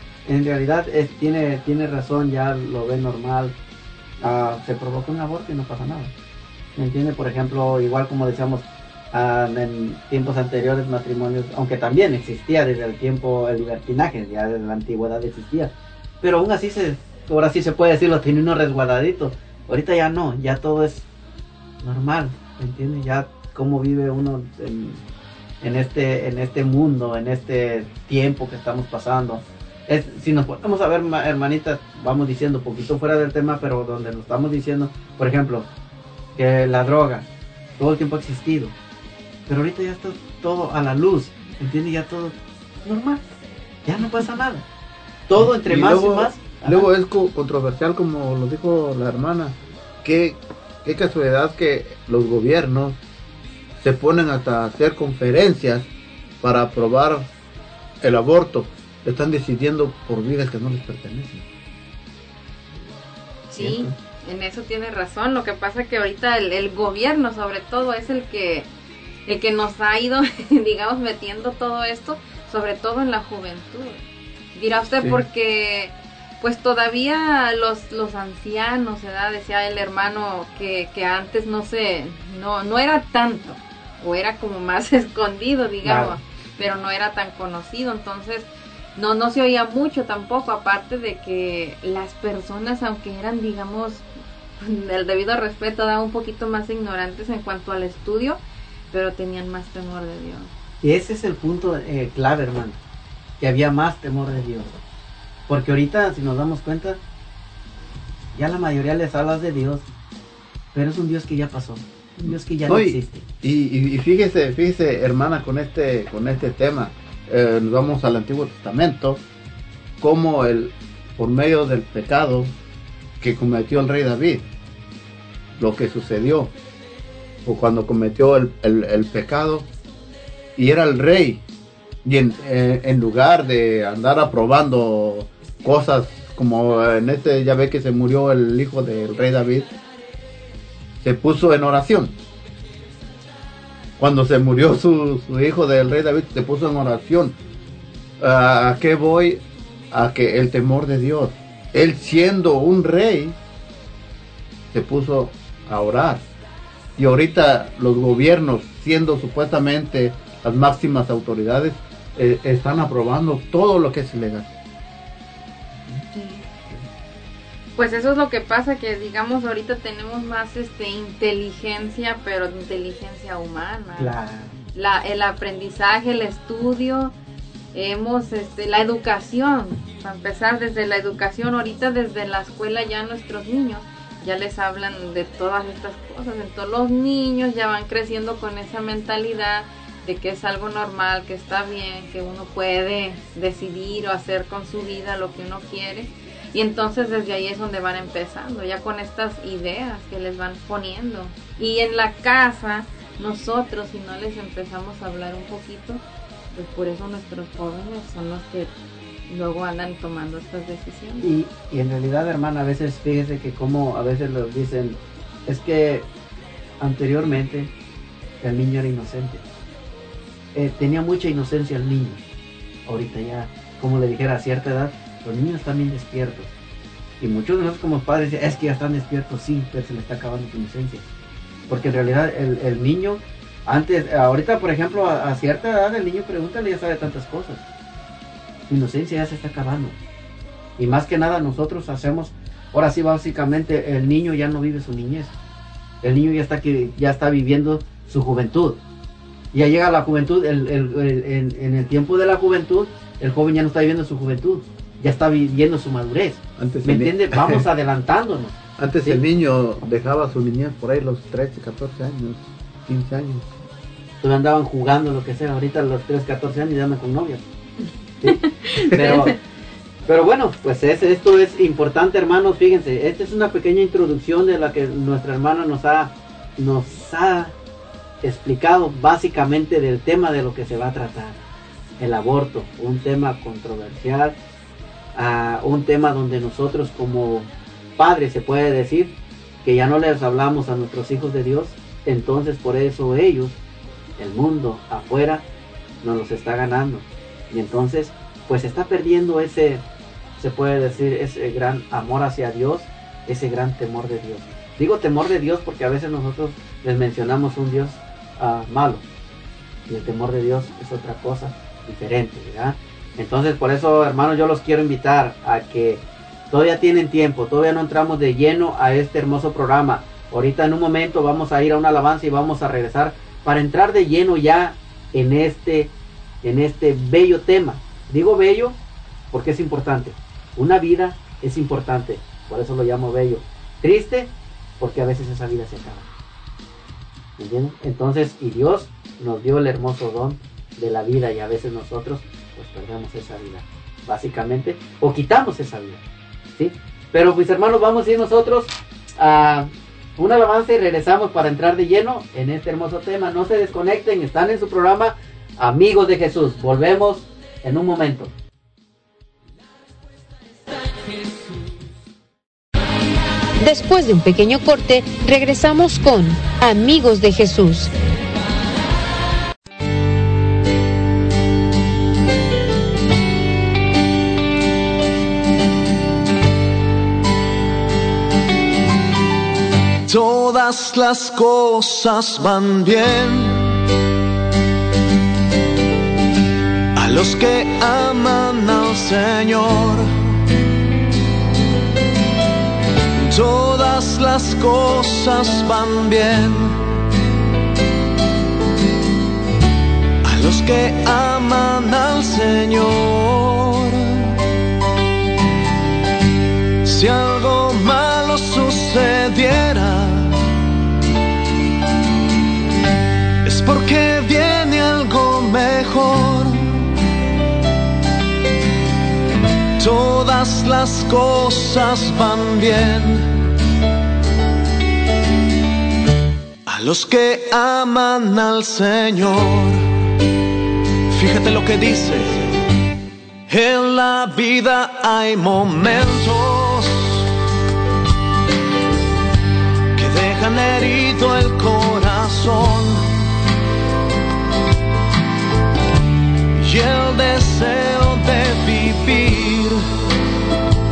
En realidad es- tiene, tiene razón, ya lo ve normal. Ah, se provoca un aborto y no pasa nada. ¿Me entiende? Por ejemplo, igual como decíamos ah, en tiempos anteriores, matrimonios, aunque también existía desde el tiempo el libertinaje, ya desde la antigüedad existía. Pero aún así, se, ahora sí se puede decir, lo tiene uno resguardadito. Ahorita ya no, ya todo es normal, ¿me entiende? Ya cómo vive uno en, este en este mundo, en este tiempo que estamos pasando. Es, si nos ponemos a ver, ma- hermanitas, vamos diciendo, poquito fuera del tema, pero donde nos estamos diciendo, por ejemplo, que la droga todo el tiempo ha existido, pero ahorita ya está todo a la luz, ¿entiendes? Ya todo normal, ya no pasa nada. Todo entre Y más luego- y más. Luego es co- controversial, como lo dijo la hermana. Qué, qué casualidad que los gobiernos se ponen hasta a hacer conferencias para aprobar el aborto. Están decidiendo por vidas que no les pertenecen. Sí, en eso tiene razón. Lo que pasa que ahorita el, el gobierno, sobre todo, es el que el que nos ha ido, digamos, metiendo todo esto, sobre todo en la juventud. Dirá usted Sí. porque pues todavía los los ancianos, ¿verdad? Decía el hermano que, que antes no se no no era tanto o era como más escondido, digamos, pero no era tan conocido, entonces no no se oía mucho tampoco aparte de que las personas aunque eran digamos con el debido respeto, da un poquito más ignorantes en cuanto al estudio, pero tenían más temor de Dios. Y ese es el punto eh, clave, hermano, que había más temor de Dios. Porque ahorita, si nos damos cuenta, ya la mayoría les hablas de Dios, pero es un Dios que ya pasó, un Dios que ya no, existe. y, y- y fíjese, fíjese, hermana, con este, con este tema, eh, nos vamos al Antiguo Testamento, como el, por medio del pecado que cometió el rey David, lo que sucedió, o cuando cometió el, el- pecado, y era el rey, y en, eh, en lugar de andar aprobando cosas como en este, ya ve que se murió el hijo del rey David, se puso en oración. Cuando se murió su, su hijo del rey David, se puso en oración. ¿A qué voy? A que el temor de Dios. Él siendo un rey, se puso a orar. Y ahorita los gobiernos, siendo supuestamente las máximas autoridades, eh, están aprobando todo lo que es ilegal. Pues eso es lo que pasa, que digamos ahorita tenemos más este inteligencia, pero inteligencia humana. Claro. La, el aprendizaje, el estudio, hemos este, la educación, para empezar desde la educación, ahorita desde la escuela ya nuestros niños ya les hablan de todas estas cosas, entonces los niños ya van creciendo con esa mentalidad de que es algo normal, que está bien, que uno puede decidir o hacer con su vida lo que uno quiere. Y entonces desde ahí es donde van empezando, ya con estas ideas que les van poniendo. Y en la casa, nosotros, si no les empezamos a hablar un poquito, pues por eso nuestros jóvenes son los que luego andan tomando estas decisiones. Y, y en realidad, hermana, a veces fíjese que como a veces los dicen, es que anteriormente el niño era inocente. Eh, tenía mucha inocencia el niño. Ahorita ya, como le dijera a cierta edad, los niños están bien despiertos. Y muchos de nosotros como padres es que ya están despiertos, sí, pero se le está acabando su inocencia. Porque en realidad el, el niño, antes, ahorita por ejemplo, a, a cierta edad el niño pregúntale ya sabe tantas cosas. Inocencia ya se está acabando. Y más que nada nosotros hacemos, ahora sí básicamente el niño ya no vive su niñez. El niño ya está, que, ya está viviendo su juventud. Ya llega la juventud, el- el- el- en, en el tiempo de la juventud, el joven ya no está viviendo su juventud, ya está viviendo su madurez. Antes ¿Me entiendes? Vamos adelantándonos. Antes Sí. el niño dejaba su niñez por ahí los 13, 14 años, 15 años. Entonces andaban jugando, lo que sea. Ahorita los 3, 14 años ya andan con novias. Pero, pero bueno, pues es, esto es importante, hermanos. Fíjense, esta es una pequeña introducción de la que nuestra hermana nos ha, nos ha explicado básicamente del tema de lo que se va a tratar. El aborto, un tema controversial, ah, un tema donde nosotros como padres se puede decir que ya no les hablamos a nuestros hijos de Dios, entonces por eso ellos, el mundo afuera, nos los está ganando. Y entonces, pues está perdiendo ese, se puede decir, ese gran amor hacia Dios, ese gran temor de Dios. Digo temor de Dios porque a veces nosotros les mencionamos un Dios ah, malo. Y el temor de Dios es otra cosa diferente, ¿verdad? Entonces, por eso, hermanos, yo los quiero invitar a que todavía tienen tiempo, todavía no entramos de lleno a este hermoso programa. Ahorita en un momento vamos a ir a una alabanza y vamos a regresar para entrar de lleno ya en este en este bello tema. Digo bello porque es importante. Una vida es importante, por eso lo llamo bello. Triste porque a veces esa vida se acaba. Entonces, y Dios nos dio el hermoso don de la vida y a veces nosotros pues perdemos esa vida, básicamente, o quitamos esa vida. ¿sí? Pero mis hermanos, vamos a ir nosotros a un alabanza y regresamos para entrar de lleno en este hermoso tema. No se desconecten, están en su programa Amigos de Jesús. Volvemos en un momento. Después de un pequeño corte, regresamos con Amigos de Jesús. Todas las cosas van bien los que aman al Señor. Todas las cosas van bien. A los que aman al Señor. Si algo malo sucediera, es porque viene algo mejor. Todas las cosas van bien. A los que aman al Señor. Fíjate lo que dice. En la vida hay momentos que dejan herido el corazón y el deseo